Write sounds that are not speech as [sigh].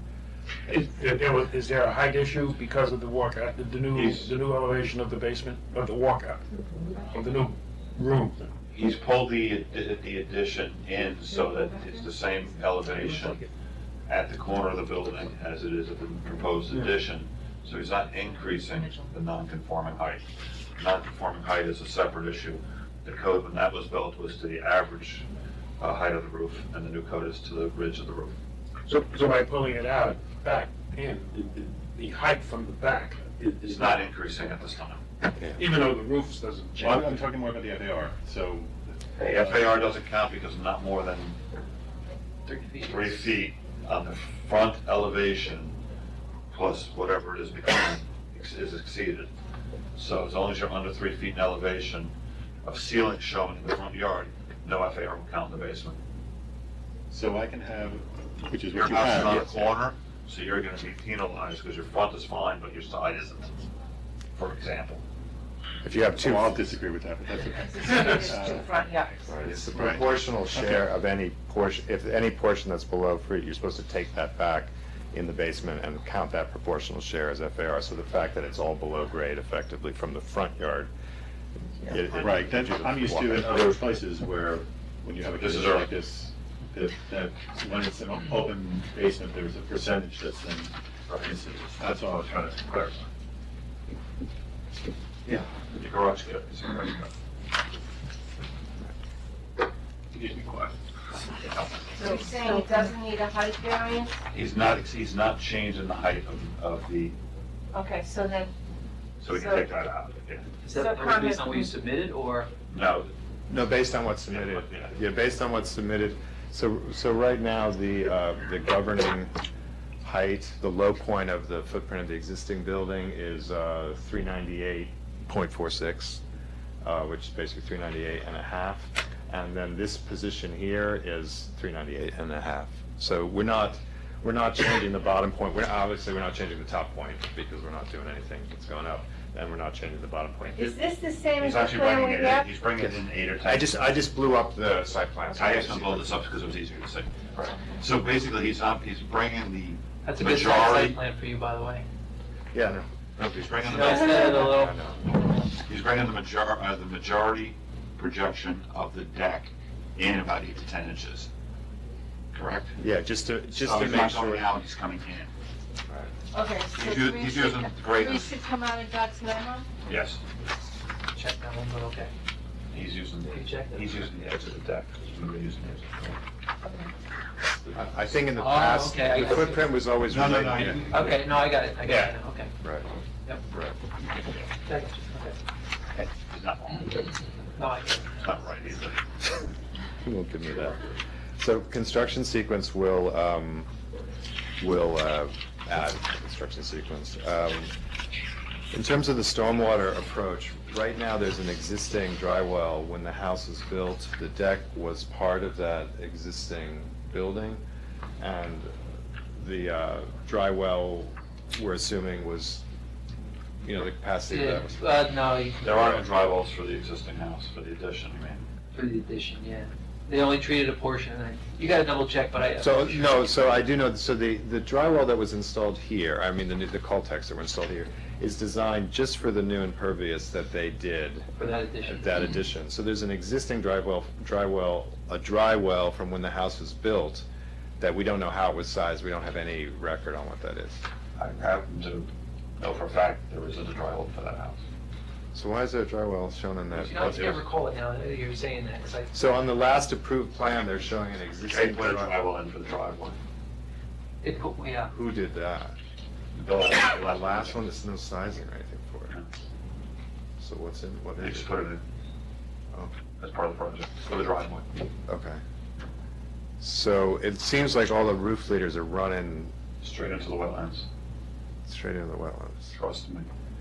Is there- there was- is there a height issue because of the walkout, the- the new, Yes. the new elevation of the basement, of the walkout, of the new room? He's pulled the, addi- the addition in so that it's the same elevation at the corner of the building as it is at the proposed addition. So he's not increasing the non-conforming height. Non-conforming height is a separate issue. The code when that was built was to the average uh, height of the roof, and the new code is to the ridge of the roof. So, so by pulling it out back in, the height from the back, It's not increasing at this time. even though the roofs doesn't Well, I'm- I'm change. talking more about the FAR, so. The FAR doesn't count because not more than three feet on the front elevation plus whatever it is becoming ex- is exceeded. So as long as you're under three feet in elevation of ceiling shown in the front yard, no FAR will count in the basement. So I can have, which is Your what you house is have. on a yes. corner, so you're gonna be penalized because your front is fine, but your side isn't, for example. If you have two, Well, I'll disagree with that, but that's It's okay. two Uh, front yards. it's the Right. proportional share of any portion, if any portion that's below free, you're supposed to take that back in the basement and count that proportional share as FAR. So the fact that it's all below grade effectively from the front yard. it- it- Right, that's, I'm used to in other places where, when you have a This is condition like early. this, that, that when it's an open basement, there's a percentage that's in, that's all I was trying to clarify. Your garage could, it's a garage could. You just be quiet. So you're saying it doesn't need a height variance? He's not, he's not changing the height of, of the, Okay, so then, so we can take that out, yeah. Is So that that was based on what you comment- submitted, or? No, No, based on what's submitted, Yeah. yeah, based on what's submitted, so, so right now, the, uh, the governing height, the low point of the footprint of the existing building is, uh, three ninety-eight point four six, uh, which is basically three ninety-eight and a half, and then this position here is three ninety-eight and a half. So we're not, we're not changing the bottom point, we're, obviously, we're not changing the top point, because we're not doing anything, it's going up, and we're not changing the bottom point. is this the same as he's the actually plan bringing we it in, have? he's bringing in eight or ten. I just, I just blew up the site plan. so I you have see- some blow this up because it was easier to say. So basically, he's not, he's bringing the, That's a good Majority. site plan for you, by the way. Yeah, no. he's bringing You the. guys did it a little- He's bringing the major, uh, the majority projection of the deck in about eight to ten inches, correct? Yeah, just to, just So to he's make Oh, not going sure. out, he's coming in, Okay, He's so u- three he's should, using co- great- three should come out of Doc's memo? yes, Check that one, but okay. he's using, You checked it. he's using the edge of the deck, he's gonna be using the edge of the deck. I- I think in the Oh, past, okay, I the got you. footprint was always. No, no, related- no, yeah, you- Okay, no, I got it, I got it, now, okay. Right. Yep. Right. Check it, okay. he's not, No, I get it. he's not right either. He [laughs] won't give me that. So construction sequence will, um, will, uh, add construction sequence. Um, In terms of the stormwater approach, right now, there's an existing dry well. When the house was built, the deck was part of that existing building. And the, uh, dry well, we're assuming was, you know, the capacity of that was. Yeah, uh, no, you- There are no dry wells for the existing house, for the addition, I mean. for the addition, yeah. They only treated a portion, and you gotta double check, but I. So, no, so I do know, so the, the drywall that was installed here, I mean, the, new- the Coltex that were installed here, is designed just for the new impervious that they did For that addition. at that addition. So there's an existing drywall, drywall, a dry well from when the house was built, that we don't know how it was sized, we don't have any record on what that is. I happen to know for a fact there isn't a drywall for that house. So why is there a drywall shown in that? You know, I can't recall it now, that you're saying that, 'cause I. So on the last approved plan, they're showing an They existing put a drywall. drywall in for the driveway. It put, yeah, Who [coughs] did that? The That last one, there's no sizing or anything for No. it. So what's in, what They is just it? put it in. Oh. As part of the project, for the driveway. Okay. So it seems like all the roof leaders are running Straight into the wetlands, straight into the wetlands. [laughs] trust me.